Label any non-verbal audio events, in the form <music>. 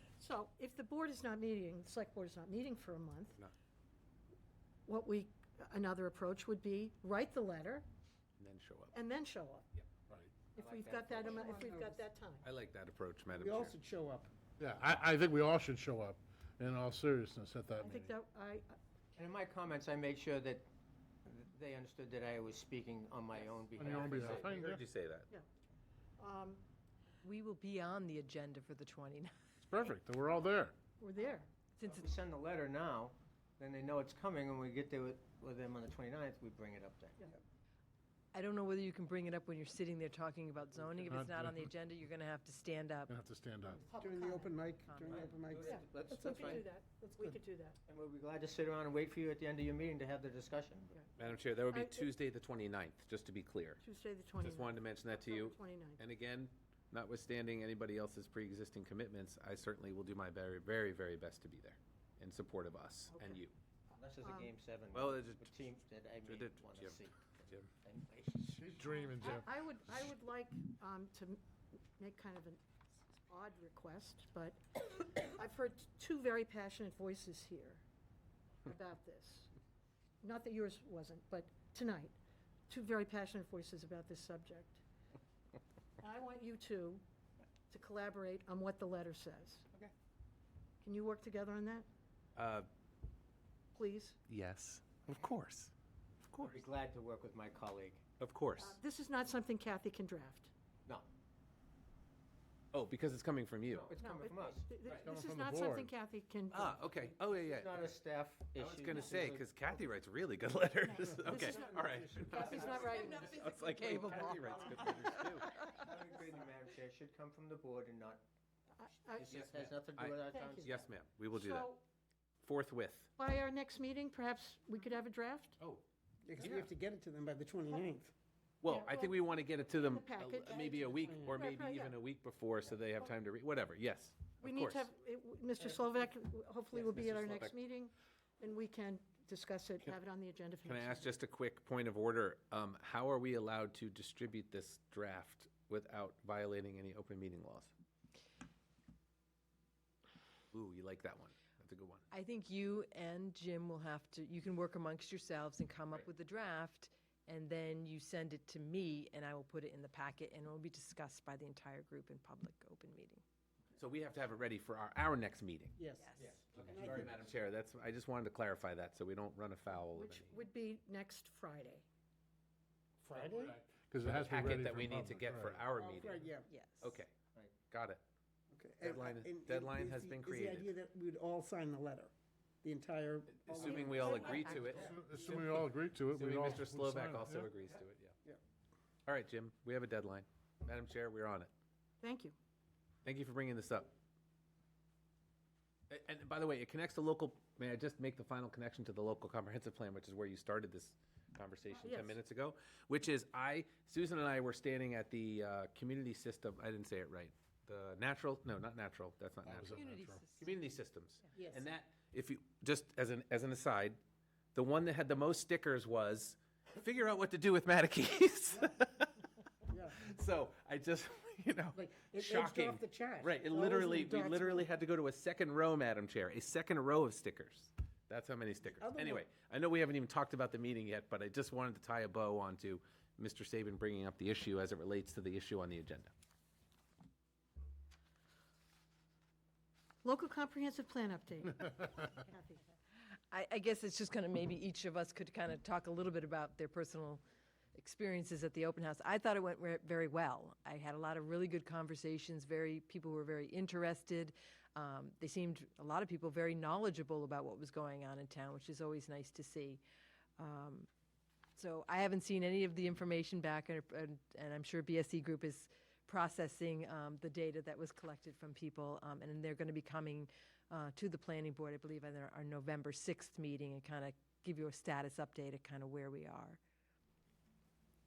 So if the board is not meeting, the select board is not meeting for a month, what we, another approach would be write the letter and then show up. and then show up. Yeah, right. If we've got that, amount- if we've got that time. I like that approach, Madam We Chair. all should show up. Yeah, I, I think we all should show up in all seriousness at that I meeting. think that, I, And in my comments, I made sure that they understood that I was speaking on my own behalf. On your own behalf. I heard you say that. um, We will be on the agenda for the 29th, It's perfect, that we're all there. we're there. since If it's we send the letter now, then they know it's coming, and we get there with, with them on the 29th, we bring it up then. I don't know whether you can bring it up when you're sitting there talking about zoning. If it's cannot not do on the agenda, you're going to have to stand up. You have to stand up. During the open mic, during the open mics. Yeah. Let's, That's We that's could do fine. that. We could do that. And we'll be glad to sit around and wait for you at the end of your meeting to have the discussion. Madam Chair, that would I- be Tuesday, the 29th, just to be clear. Tuesday, the Just 29th. wanted to mention that to you. Twenty-ninth. And again, notwithstanding anybody else's pre-existing commitments, I certainly will do my very, very, very best to be there in support of us and Okay. you. Unless there's Um, a game seven. Well, uh, there's a- with teams that I Ju- did- may want to Jim. see. Jim. And- She's dreaming, Jim. I I would, I would like um, to m- make kind of an odd request, but I've heard t- two very passionate voices here Hmm. about this. Not that yours wasn't, but tonight, two very passionate voices about this subject. I want you two to collaborate on what the letter says. Okay. Can you work together on that, Uh, please? yes, of course, of I'd be glad to work with my colleague. Of course. Uh, Um, This is not something Kathy can draft. No. Oh, because it's coming from you. No, It's No, coming it- from us. th- th- It's coming This is from the not something board. Kathy can. Ah, okay. Oh, yeah, It's yeah. not a staff I issue. was going to This say, is a- because Kathy writes really good <laughs> letters. Okay, not- all right. Kathy's not writing this. I was like, wait, capable. Kathy writes good letters too. I would agree with you, Madam Chair, it should come from the board and not, I- I- this Yes, has nothing to I- do with our Thank town. you. Yes, ma'am, we will do that. So Forthwith. by our next meeting, perhaps we could have a draft? Oh, Because we have to get it to them by the 29th. Well, Yeah, I think we want to get it to them the a l- package. maybe a week, or Right, maybe right, yeah. even a week before, so they have time to read, whatever, yes, We of need course. to have, it- w- Mr. Slovak w- hopefully Yes, will be at Mr. our next Slovak. meeting, and we can discuss it, have it on the agenda for Can I next ask meeting. just a quick point of order? Um, How are we allowed to distribute this draft without violating any open meeting laws? Ooh, you like that one, that's a good one. I think you and Jim will have to, you can work amongst yourselves and come up with a draft, and then you send it to me, and I will put it in the packet, and it will be discussed by the entire group in public open meeting. So we have to have it ready for our, our next meeting. Yes. Yes. Sorry, Madam Chair, that's, I just wanted to clarify that, so we don't run afoul of Which any would be next Friday. Friday? Because it has to be ready packet that for we need to public, get for right. our Oh, meeting. Friday, yeah. Yes. Okay, Right. got it. Okay. And- Deadline is- and- and deadline is has the- been Is created. the idea that we'd all sign the letter? The entire? all of Assuming it? we all agree to it. Assuming we all agree to it, we Assuming all. Mr. we'd sign Slovak it, also yeah. agrees to it, yeah. Yeah. All right, Jim, we have a deadline. Madam Chair, we're on it. Thank you. Thank you for bringing this up. A- And by the way, it connects to local, may I just make the final connection to the local comprehensive plan, which is where you started this conversation yes. 10 minutes ago, which is I, Susan and I were standing at the uh, community system, I didn't say it right, the natural, no, not natural, that's not natural. Community system. Community systems. Yes. And that, if you, just as an, as an aside, the one that had the most stickers was, figure out what to do with Matakees. Yeah. <laughs> So I just, <laughs> you know, Like, it edged shocking. off the chart. Right, it All those literally, little we dots literally had to go to a second row, Madam Chair, a second row of stickers. That's how many stickers. other one- Anyway, I know we haven't even talked about the meeting yet, but I just wanted to tie a bow onto Mr. Saban bringing up the issue as it relates to the issue on the agenda. Local comprehensive plan <laughs> update. Kathy. I, I guess it's just kind of maybe each of us could kind of talk a little bit about their personal experiences at the open house. I thought it went re- very well. I had a lot of really good conversations. Very people were very interested. Um, they seemed a lot of people very knowledgeable about what was going on in town, which is always nice to see. So I haven't seen any of the information back, and, and- and I'm sure BSE Group is processing um, the data that was collected from people, um, and they're going to be coming uh, to the planning board, I believe, at our our November 6th meeting and kind of give you a status update of kind of where we are,